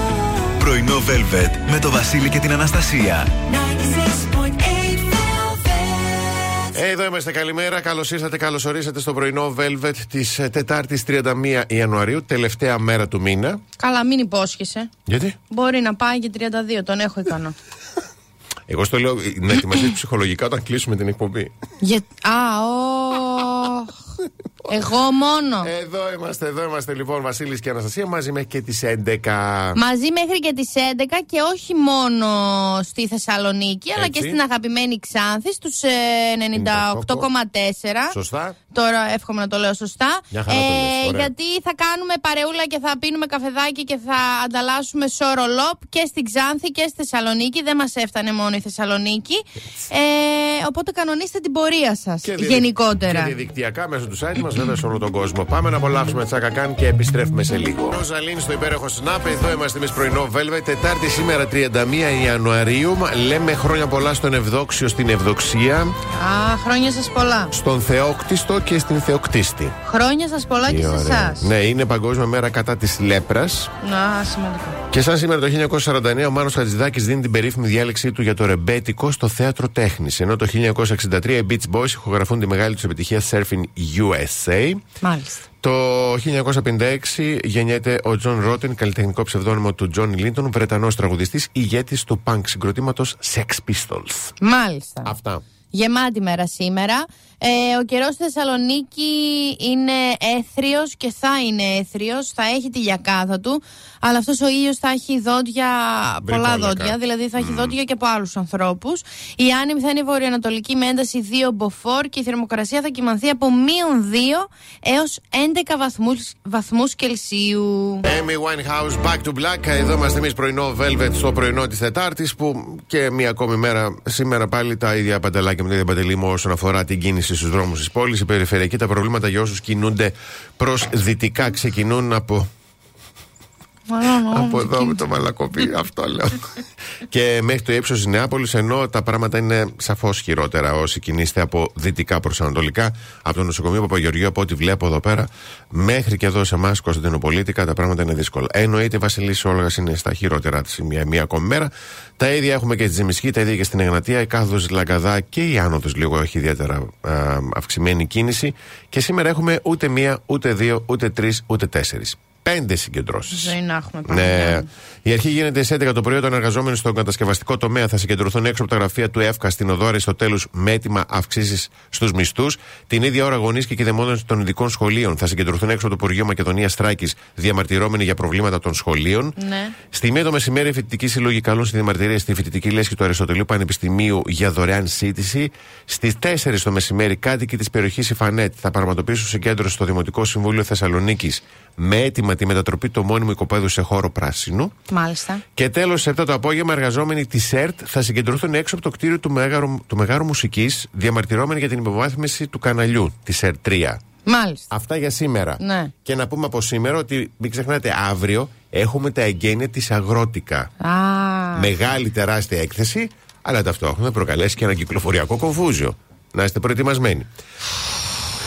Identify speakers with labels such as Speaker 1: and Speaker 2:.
Speaker 1: Πρωινό Velvet με το Βασίλη και την Αναστασία.
Speaker 2: Ε, εδώ είμαστε, καλημέρα. Καλώς ήρθατε, καλώς ορίσατε στο πρωινό Velvet της Τετάρτης 31 Ιανουαρίου, τελευταία μέρα του μήνα.
Speaker 3: Καλά, μην υπόσχεσαι.
Speaker 2: Γιατί;
Speaker 3: Μπορεί να πάει και 32, τον έχω ικανό.
Speaker 2: Εγώ στο λέω να ετοιμαστεί ψυχολογικά όταν κλείσουμε την εκπομπή.
Speaker 3: Για... Α, ο... Εγώ μόνο.
Speaker 2: Εδώ είμαστε, εδώ είμαστε λοιπόν, Βασίλης και Αναστασία, μαζί μέχρι και τις 11.
Speaker 3: Μαζί μέχρι και τις 11 και όχι μόνο στη Θεσσαλονίκη, αλλά και στην αγαπημένη Ξάνθη, στους 98,4.
Speaker 2: Σωστά.
Speaker 3: Τώρα εύχομαι να το λέω σωστά.
Speaker 2: Μια χαρά το λες, ωραία.
Speaker 3: γιατί θα κάνουμε παρεούλα και θα πίνουμε καφεδάκι και θα ανταλλάσσουμε σόρο λόπ και στην Ξάνθη και στη Θεσσαλονίκη. Δεν μας έφτανε μόνο η Θεσσαλονίκη. Ε, οπότε κανονίστε την πορεία σας
Speaker 2: Και διαδικ-
Speaker 3: γενικότερα.
Speaker 2: Και διαδικτυακά μέσω του site μας, βέβαια σε όλο τον κόσμο. Πάμε να απολαύσουμε τσάκα καν και επιστρέφουμε σε λίγο. Ροζαλίν στο υπέροχο Snap, εδώ είμαστε εμείς πρωινό Velvet. Τετάρτη σήμερα 31 Ιανουαρίου. Λέμε χρόνια πολλά στον Ευδόξιο στην Ευδοξία,
Speaker 3: Α, χρόνια σας πολλά.
Speaker 2: στον Θεόκτιστο και στην Θεοκτίστη.
Speaker 3: Χρόνια σας πολλά και
Speaker 2: Τι
Speaker 3: σε
Speaker 2: ωραία.
Speaker 3: εσάς.
Speaker 2: Ναι, είναι Παγκόσμια Μέρα κατά της λέπρας.
Speaker 3: Να, σημαντικό.
Speaker 2: Και σαν σήμερα το 1949 ο Μάνος Χατζηδάκης δίνει την περίφημη διάλεξή του για το ρεμπέτικο στο θέατρο τέχνης. Ενώ το 1963 οι Beach Boys ηχογραφούν τη μεγάλη τους επιτυχία Surfing USA.
Speaker 3: Μάλιστα.
Speaker 2: Το 1956 γεννιέται ο Τζον Ρότεν, καλλιτεχνικό ψευδόνυμο του Τζον Λίντον, Βρετανός τραγουδιστής, ηγέτης του punk συγκροτήματος Sex Pistols.
Speaker 3: Μάλιστα.
Speaker 2: Αυτά.
Speaker 3: Γεμάτη μέρα σήμερα. Ε, ο καιρός στη Θεσσαλονίκη είναι έθριος και θα είναι έθριος. Θα έχει τη λιακάδα του. Αλλά αυτός ο ήλιος θα έχει δόντια, πολλά
Speaker 2: Βρικόλακα.
Speaker 3: δόντια. Δηλαδή θα έχει δόντια και από άλλους ανθρώπους. Η άνεμη θα είναι βορειοανατολική με ένταση 2 μποφόρ και η θερμοκρασία θα κοιμανθεί από μείον 2 έως 11 βαθμούς, βαθμούς Κελσίου.
Speaker 2: Amy Winehouse, Back to Black. Εδώ είμαστε εμείς πρωινό Velvet στο πρωινό της Τετάρτης. Που και μία ακόμη μέρα, σήμερα πάλι τα ίδια παντελάκια με τα ίδια παντελή μου όσον αφορά την κίνηση στους δρόμους της πόλης. Η περιφερειακή, τα προβλήματα για όσους κινούνται προς δυτικά ξεκινούν από από εδώ με το μαλακοπί, αυτό λέω. και μέχρι το ύψος της Νεάπολης, ενώ τα πράγματα είναι σαφώς χειρότερα όσοι κινείστε από δυτικά προς ανατολικά, από το νοσοκομείο Παπαγεωργίου, από ό,τι βλέπω εδώ πέρα, μέχρι και εδώ σε εμάς, Κωνσταντινοπολίτικα, τα πράγματα είναι δύσκολα. Εννοείται, Βασιλής Όλγα είναι στα χειρότερα της μία, μία ακόμη μέρα. Τα ίδια έχουμε και στη Ζημισκή, τα ίδια και στην Εγνατία, η κάθοδο Λαγκαδά και η άνοδος λίγο έχει ιδιαίτερα α, αυξημένη κίνηση. Και σήμερα έχουμε ούτε μία, ούτε δύο, ούτε τρεις, ούτε τέσσερις. Πέντε συγκεντρώσεις.
Speaker 3: Ζωή να έχουμε
Speaker 2: Ναι.
Speaker 3: Παναγία.
Speaker 2: Η αρχή γίνεται σε 11 το πρωί όταν εργαζόμενοι στον κατασκευαστικό τομέα θα συγκεντρωθούν έξω από τα γραφεία του ΕΦΚΑ στην Οδό Αριστοτέλου με έτοιμα αυξήσεις στους μισθούς. Την ίδια ώρα, γονείς και κυδεμόνε των ειδικών σχολείων θα συγκεντρωθούν έξω από το Υπουργείο Μακεδονίας Τράκη διαμαρτυρώμενοι για προβλήματα των σχολείων.
Speaker 3: Ναι.
Speaker 2: Στη μία το μεσημέρι, οι φοιτητικοί σύλλογοι καλούν στη διαμαρτυρία στη φοιτητική λέσχη του Αριστοτελείου Πανεπιστημίου για δωρεάν σύντηση. Στις 4 το μεσημέρι, κάτοικοι της περιοχής Ιφανέτ θα πραγματοποιήσουν συγκέντρωση στο Δημοτικό Συμβούλιο Θεσσαλονίκης με έτοιμα τη μετατροπή του μόνιμου οικοπαίδου σε χώρο πράσινου.
Speaker 3: Μάλιστα.
Speaker 2: Και τέλος, σε 7 το απόγευμα, εργαζόμενοι της ΕΡΤ θα συγκεντρωθούν έξω από το κτίριο του Μεγάρου, του Μεγάρου Μουσικής, διαμαρτυρώμενοι για την υποβάθμιση του καναλιού της ΕΡΤ 3.
Speaker 3: Μάλιστα.
Speaker 2: Αυτά για σήμερα.
Speaker 3: Ναι.
Speaker 2: Και να πούμε από σήμερα ότι μην ξεχνάτε, αύριο έχουμε τα εγγένεια της Αγρότικα.
Speaker 3: Α,
Speaker 2: Μεγάλη τεράστια έκθεση, αλλά ταυτόχρονα προκαλέσει και ένα κυκλοφοριακό κομφούζιο. Να είστε προετοιμασμένοι.